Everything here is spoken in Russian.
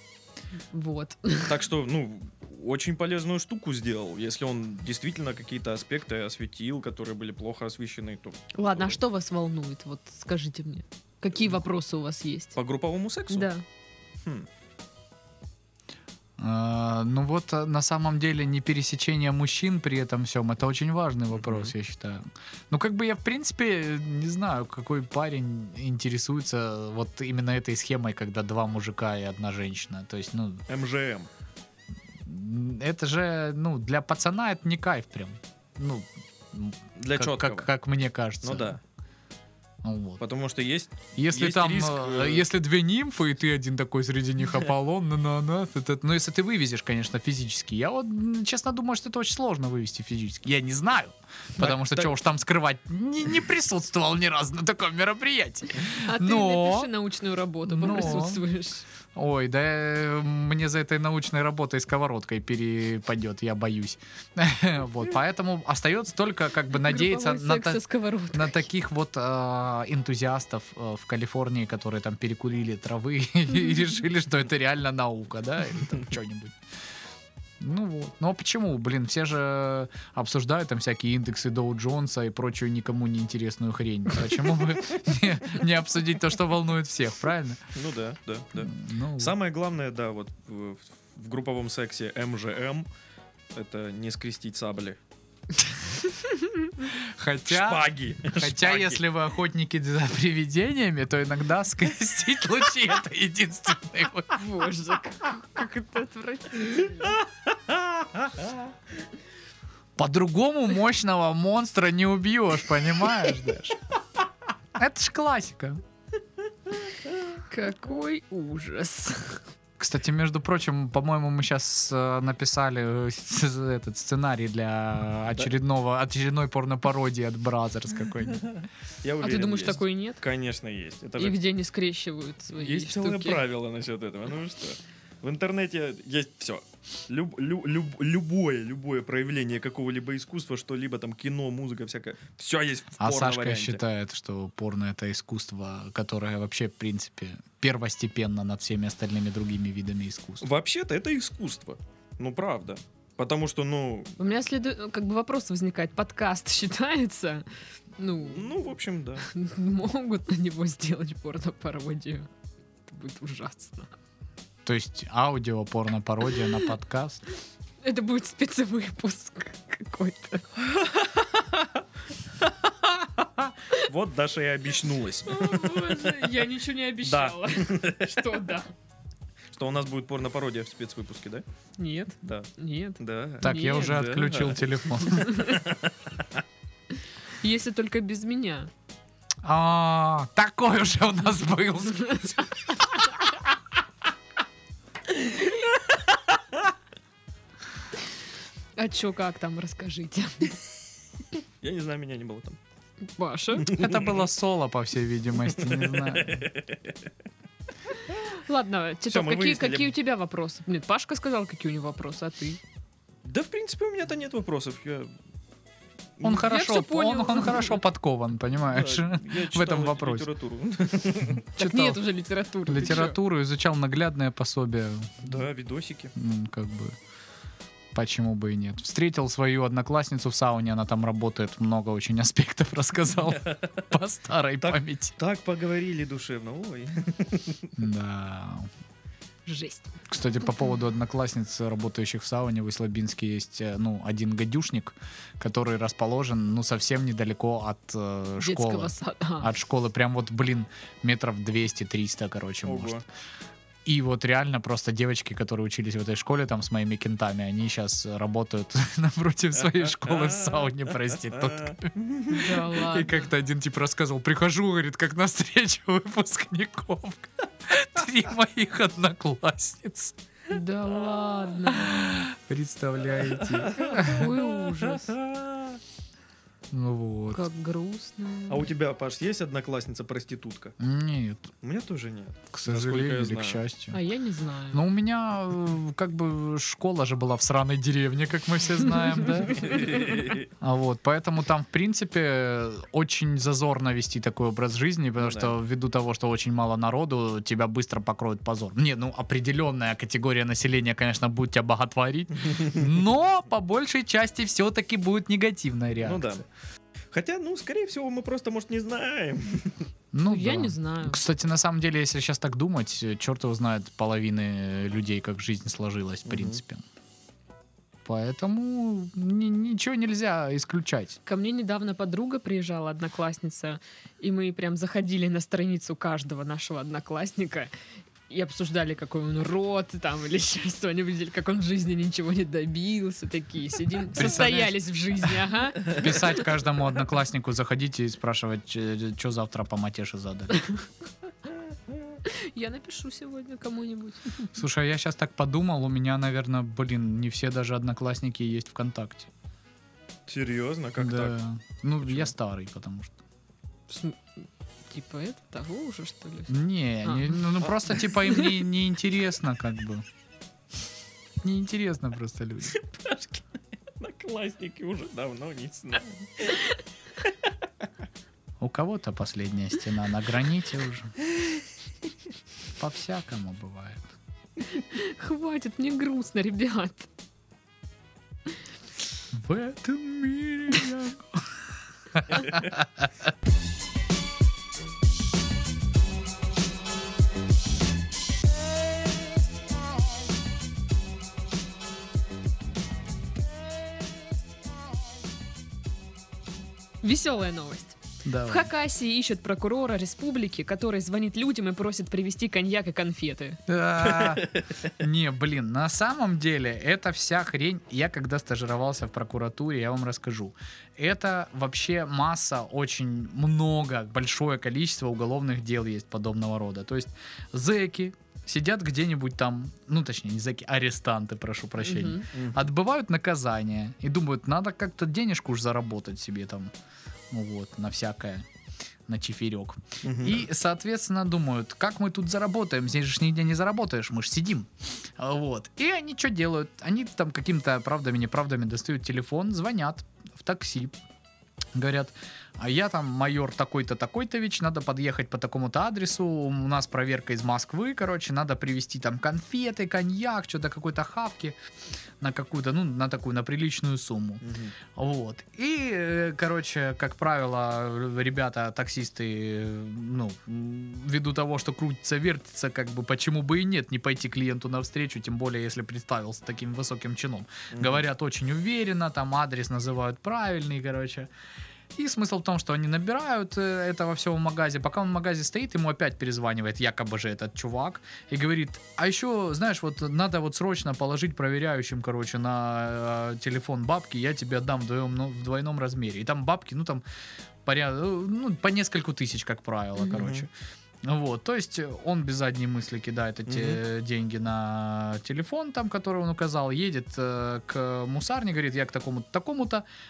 Вот. Так что, ну, очень полезную штуку сделал. Если он действительно какие-то аспекты осветил, которые были плохо освещены, то Ладно, а что вас волнует? Вот скажите мне. Какие вопросы у вас есть? по групповому сексу. Да. Хм. А, Ну вот а, на самом деле не пересечение мужчин при этом всем это очень важный вопрос, Мгм. я считаю. Ну как бы я в принципе э, не знаю, какой парень интересуется вот именно этой схемой, когда два мужика и одна женщина. То есть, ну МЖМ. м, это же ну для пацана это не кайф прям. Ну м, Для как, четкого. как, как мне кажется. Ну да. Ну вот. Потому что есть Если Есть там, риск, э, э, если две нимфы, и ты один такой среди них Аполлон, на на на ну если ты вывезешь, конечно, физически. Я вот, м, честно, думаю, что это очень сложно вывести физически. Я не знаю, потому что так- чего уж там скрывать, не, не присутствовал ни разу на таком мероприятии. А ты Но- напиши научную работу, Но- поприсутствуешь. Ой, да э, мне за этой научной работой сковородкой перепадет, я боюсь. Вот, поэтому остается только как бы надеяться Групповой на... секс та- со сковородкой. на таких вот а, энтузиастов а, в Калифорнии, которые там перекурили травы и решили, что это реально наука, да, или там что-нибудь. Ну вот. Ну а почему? Блин, все же обсуждают там всякие индексы Доу Джонса и прочую никому неинтересную хрень. Почему бы не, не обсудить то, что волнует всех, правильно? Ну да, да, да. Ну, Самое главное, да, вот в, в групповом сексе МЖМ это не скрестить сабли. хотя, Шпаги. хотя Шпаги. если вы охотники за привидениями, то иногда скрестить лучи это единственный выход. Боже, как, как это отвратительно. По-другому мощного монстра не убьешь, понимаешь, Даша? Это ж классика. Какой ужас. Кстати, между прочим, по-моему, мы сейчас написали э, с- с- этот сценарий для очередного очередной порнопародии от Бразерс какой-нибудь. Я А уверен, ты думаешь, есть. такой нет? Конечно, есть. Это И же где они скрещивают свои есть целое штуки? правило насчет этого. Ну и что? В интернете есть все. любое, любое проявление какого-либо искусства, что-либо там кино, музыка, всякое. Все есть в А Сашка порно-варианте. считает, что порно это искусство, которое вообще, в принципе, первостепенно над всеми остальными другими видами искусства. Вообще-то это искусство. Ну правда. Потому что, ну, У меня следует, как бы вопрос возникает, подкаст считается? Ну, ну, в общем, да. могут на него сделать порно-пародию. Это будет ужасно. То есть аудио порно-пародия на подкаст. Это будет спецвыпуск какой-то. Вот Даша и обещнулась, О, боже, я ничего не обещала. Что да? что у нас будет порно-пародия в спецвыпуске, да? Нет, Да. нет. Да. Так, я Нет, уже да. отключил телефон. Если только без меня. А, Такой уже у нас был. А чё, как там, расскажите. Я не знаю, меня не было там. Паша. Это было соло, по всей видимости, не знаю. Ладно, Всё, Титов, мы какие, выяснили. какие у тебя вопросы? Нет, Пашка сказал, какие у него вопросы, а ты? Да, в принципе, у меня-то нет вопросов. Я... Он Ну, хорошо, всё понял. он, он хорошо подкован, да, понимаешь? я в этом читал вопросе. Литературу. Так Читал нет уже литературы. ты чё? литературу, изучал наглядное пособие. Да, видосики. Ну, как бы. Почему бы и нет? Встретил свою одноклассницу в сауне, она там работает, много очень аспектов рассказал по старой Так. памяти. Так поговорили душевно. Ой. Да. Жесть. Кстати, по поводу одноклассниц, работающих в сауне, в Ислабинске есть, э, ну, один гадюшник, который расположен, ну, совсем недалеко от э, Детского школы. сада. А, От школы прям вот, блин, метров 200-300, короче, может. Ого. И вот реально просто девочки, которые учились в этой школе там с моими кентами, они сейчас работают напротив своей школы в сауне проститутка. Да И ладно. как-то один тип рассказывал, прихожу, говорит, как на встречу выпускников. Три моих одноклассниц. Да ладно. Представляете? Какой ужас. Ну вот. Как грустно. А у тебя, Паш, есть одноклассница проститутка? Нет, У меня тоже нет. к я сожалению или к знаю. счастью. А я не знаю. Ну, у меня э, как бы школа же была в сраной деревне, как мы все знаем, Ну да? А вот, поэтому там, в принципе, очень зазорно вести такой образ жизни, потому Ну да. что ввиду того, что очень мало народу, тебя быстро покроют позор. Не, ну, определенная категория населения, конечно, будет тебя боготворить, но по большей части все-таки будет негативная Ну да. реакция. Хотя, ну, скорее всего, мы просто, может, не знаем. Ну я да. не знаю. Кстати, на самом деле, если сейчас так думать, э, черт его знает половины э, людей, как жизнь сложилась, в Мгм. принципе. Поэтому ни- ничего нельзя исключать. Ко мне недавно подруга приезжала, одноклассница, и мы прям заходили на страницу каждого нашего одноклассника и обсуждали, какой он рот там или еще что-нибудь, или как он в жизни ничего не добился, такие сидим, состоялись в жизни, ага. Писать каждому однокласснику, заходите и спрашивать, что завтра по матеше задали. Я напишу сегодня кому-нибудь. Слушай, а я сейчас так подумал, у меня, наверное, блин, не все даже одноклассники есть ВКонтакте. Серьезно, как Да. так? Ну, Почему? я старый, потому что. В см- Типа это того уже, что ли? Не, А. не- ну, ну, просто типа им не, не интересно, как бы. Неинтересно просто люди. Одноклассники уже давно не знают. У кого-то последняя стена на граните уже. По-всякому бывает. Хватит, мне грустно, ребят. В этом мире я Веселая новость. В Давай. Хакасии ищут прокурора республики, который звонит людям и просит привезти коньяк и конфеты. А, Не, блин, на самом деле это вся хрень. Я когда стажировался в прокуратуре, я вам расскажу. Это вообще масса, очень много, большое количество уголовных дел есть подобного рода. То есть зэки сидят где-нибудь там, ну точнее не зэки, арестанты, прошу прощения. Мгм. Отбывают наказание и думают, надо как-то денежку уж заработать себе там, ну вот, на всякое, на чиферек. И, соответственно, думают, как мы тут заработаем? Здесь же ж нигде не заработаешь, мы же сидим. А, Вот. И они что делают? Они там каким-то правдами-неправдами достают телефон, звонят в такси. Говорят, А я там майор такой-то, такой-то Вич, надо подъехать по такому-то адресу, у нас проверка из Москвы, короче, надо привезти там конфеты, коньяк, что-то какой-то хавки на какую-то, ну, на такую, на приличную сумму. Мгм. Вот. И, э, короче, как правило, ребята, таксисты, э, ну, м, ввиду того, что крутится, вертится, как бы, почему бы и нет, не пойти клиенту навстречу, тем более, если представился таким высоким чином. Мгм. Говорят очень уверенно, там адрес называют правильный, короче. И смысл в том, что они набирают э, этого всего в магазе. Пока он в магазе стоит, ему опять перезванивает якобы же этот чувак и говорит, а еще, знаешь, вот надо вот срочно положить проверяющим, короче, на э, телефон бабки, я тебе отдам вдвоем, ну, в двойном размере. И там бабки, ну, там поря- ну, по нескольку тысяч, как правило, Мгм. короче. Вот, то есть э, он без задней мысли кидает эти э, деньги на телефон, там, который он указал, едет э, к мусарне, говорит, я к такому-то, такому-то,